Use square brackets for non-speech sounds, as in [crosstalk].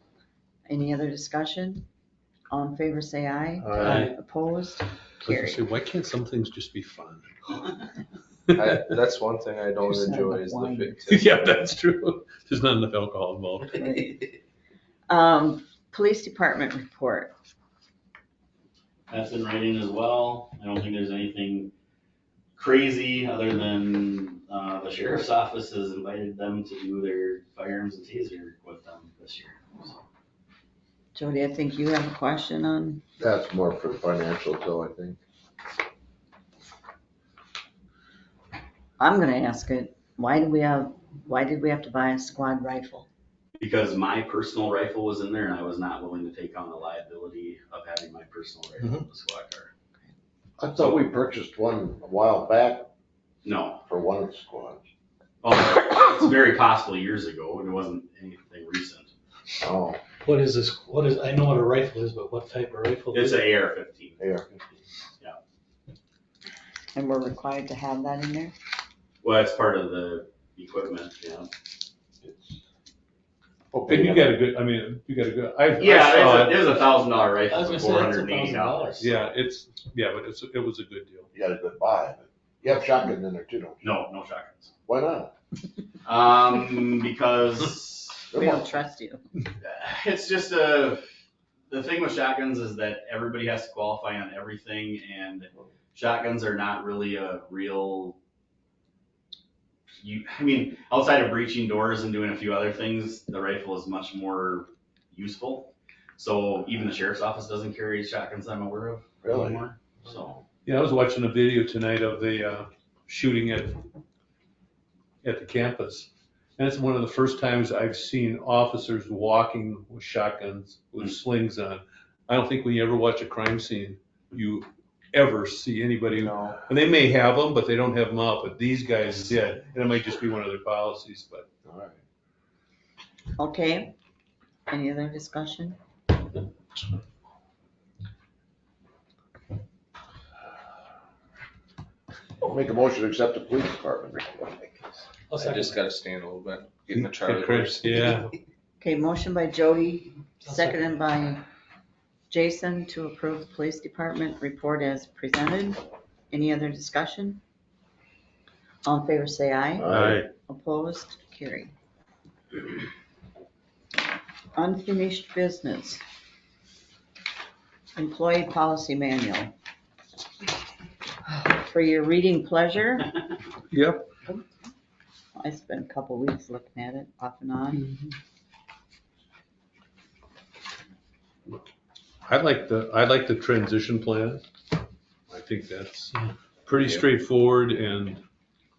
Any other discussion? All in favor, say aye. Aye. Opposed? I was gonna say, Carried. why can't some things just be [laughs] fun? I, that's one thing I don't There's not enjoy enough is the wine. [laughs] fictitious. Yeah, that's true. There's not enough alcohol involved. Um, Police department report. That's in writing as well. I don't think there's anything crazy other than, uh, the sheriff's office has invited them to do their firearms and taser with them this year. So, Jody, I think you have a question on, [laughs] That's more for financial though, I think. I'm gonna ask it. Why do we have, why did we have to buy a squad rifle? Because my personal rifle was in there and I was not willing to take on the liability of having my personal rifle in the squad car. I thought we purchased one a while back No, for one of the squads. oh, it's very possible years ago and it wasn't anything recent. Oh, What is this, what is, I know what a rifle is, but what type of rifle? It's is it? a AR fifteen. yeah. And we're required to have that in there? Well, it's part of the equipment, yeah. And you got a good, I mean, you got a good, I, I saw Yeah, it. it was a thousand dollar I was rifle for gonna four say, hundred that's and a eighty thousand dollars. dollars. Yeah, it's, yeah, but it's, it was a good deal. You got a good buy. but You have shotguns in there too, don't you? No, no shotguns. Why not? Um, because They're We more- don't trust you. it's just a, the thing with shotguns is that everybody has to qualify on everything and shotguns are not really a real. You, I mean, outside of breaching doors and doing a few other things, the rifle is much more useful. So even the sheriff's office doesn't carry shotguns I'm aware of Really? anymore, so. Yeah, I was watching a video tonight of the uh, shooting at, at the campus. And it's one of the first times I've seen officers walking with shotguns, with Mm. slings on. I don't think when you ever watch a crime scene, you ever see anybody, No. and they may have them, but they don't have them out, but these guys did. And it might just be one of their policies, but All right. Okay? Any other discussion? I'll Make a motion to accept the police department report. I'll I second just that. gotta stand a little bit, getting the Hey, Charlie Chris, horse. yeah, Okay, motion by Jody, I'll second. seconded by Jason to approve the police department report as presented. Any other discussion? All in favor, say aye. Aye. Opposed, carried. Unfinished business. Employee policy manual. For your reading pleasure, yep. I spent a couple weeks looking at it off and on. I like the, I like the transition plan. I think that's pretty Yeah. straightforward and